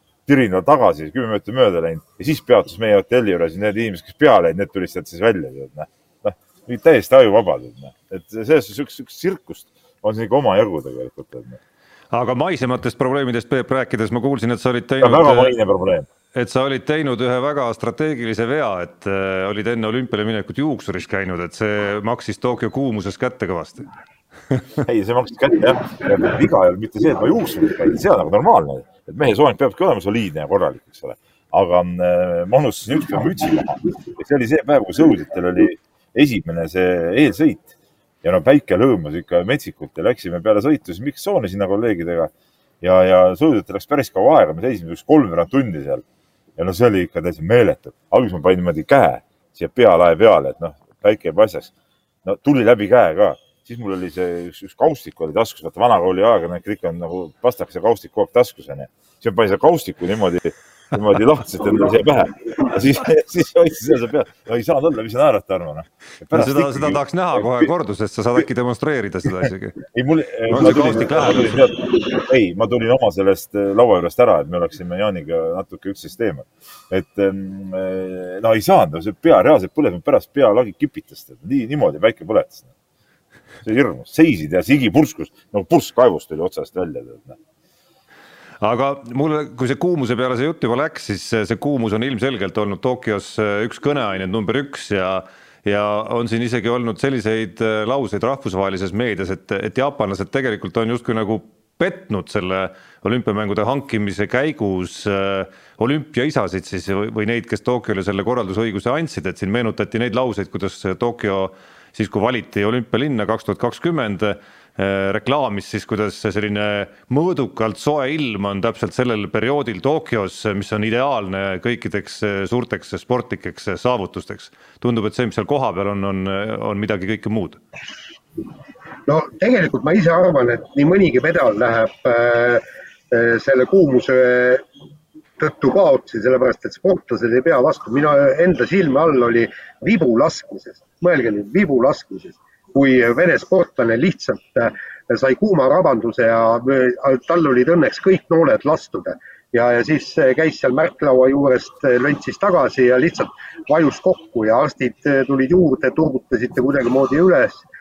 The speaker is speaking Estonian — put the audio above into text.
tirinal tagasi, kümme minutit mööda läinud ja siis peatus meie hotelli juures need inimesed, kes peale jäid, need tulid sealt siis välja, noh, noh, täiesti ajuvabad, et selles suhtes üks tsirkust on siin ikka omajagu tegelikult. Aga maisematest probleemidest, Peep, rääkides ma kuulsin, et sa olid teinud. väga maine probleem. et sa olid teinud ühe väga strateegilise vea, et äh, olid enne olümpiale minekut juuksuris käinud, et see maksis Tokyo kuumuses kätte kõvasti. Ei, see maksis kätte jah, viga ei olnud mitte see, et ma juuksuris käin, see on nagu normaalne et mehe soeng peabki olema soliidne ja korralik, eks ole. aga äh, ma unustasin ükspäev mütsi maha ja see oli see päev, kui sõudjatel oli esimene see eelsõit ja no päike lõõmas ikka metsikult ja läksime peale sõitu siis mikstsooni sinna kolleegidega ja, ja sõudjatel läks päris kaua aega, me seisime üks kolmveerand tundi seal. ja no see oli ikka täitsa meeletu. alguses ma panin niimoodi käe siia pealae peale, et noh, päike jääb asjaks. no tuli läbi käe ka siis mul oli see üks, üks kaustik oli taskus, vaata vanakooli ajakirjanik ikka on nagu pastakas ja kaustik kogu aeg taskus onju. siis ma panin selle kaustiku niimoodi, niimoodi lahtiselt endale siia pähe. siis, siis hoidsin seda seal peal, no ei saanud olla, mis sa naerad, Tarmo noh. No, seda, seda tahaks näha kohe kordusest, sa saad äkki demonstreerida seda isegi. ei mul ei, ma tulin oma sellest äh, laua juurest ära, et me oleksime Jaaniga natuke üksteist eemal. et ähm, äh, no ei saanud, see pea reaalselt põles, pärast pealagi kipitas, nii, niimoodi päike põletas see hirmus, seisid ja sigi purskus, no pursk kaevust tuli otsast välja. Noh. aga mulle, kui see kuumuse peale see jutt juba läks, siis see kuumus on ilmselgelt olnud Tokyos äh, üks kõneaineid number üks ja ja on siin isegi olnud selliseid äh, lauseid rahvusvahelises meedias, et, et jaapanlased tegelikult on justkui nagu petnud selle olümpiamängude hankimise käigus äh, olümpiaisasid siis või, või neid, kes Tokyole selle korraldusõiguse andsid, et siin meenutati neid lauseid, kuidas Tokyo siis kui valiti olümpialinna kaks tuhat kakskümmend, eh, reklaamis siis, kuidas selline mõõdukalt soe ilm on täpselt sellel perioodil Tokyos, mis on ideaalne kõikideks eh, suurteks sportlikeks saavutusteks. tundub, et see, mis seal kohapeal on, on, on midagi kõike muud. no tegelikult ma ise arvan, et nii mõnigi medal läheb äh, äh, selle kuumuse tõttu kaotsi, sellepärast et sportlased ei pea vastu. minu enda silme all oli vibu laskmises, mõelge nüüd vibu laskmises, kui Vene sportlane lihtsalt äh, sai kuuma rabanduse ja äh, tal olid õnneks kõik nooled lastud. Ja, ja siis äh, käis seal märklaua juurest, löntsis tagasi ja lihtsalt vajus kokku ja arstid tulid juurde, turbutasid ta kuidagimoodi üles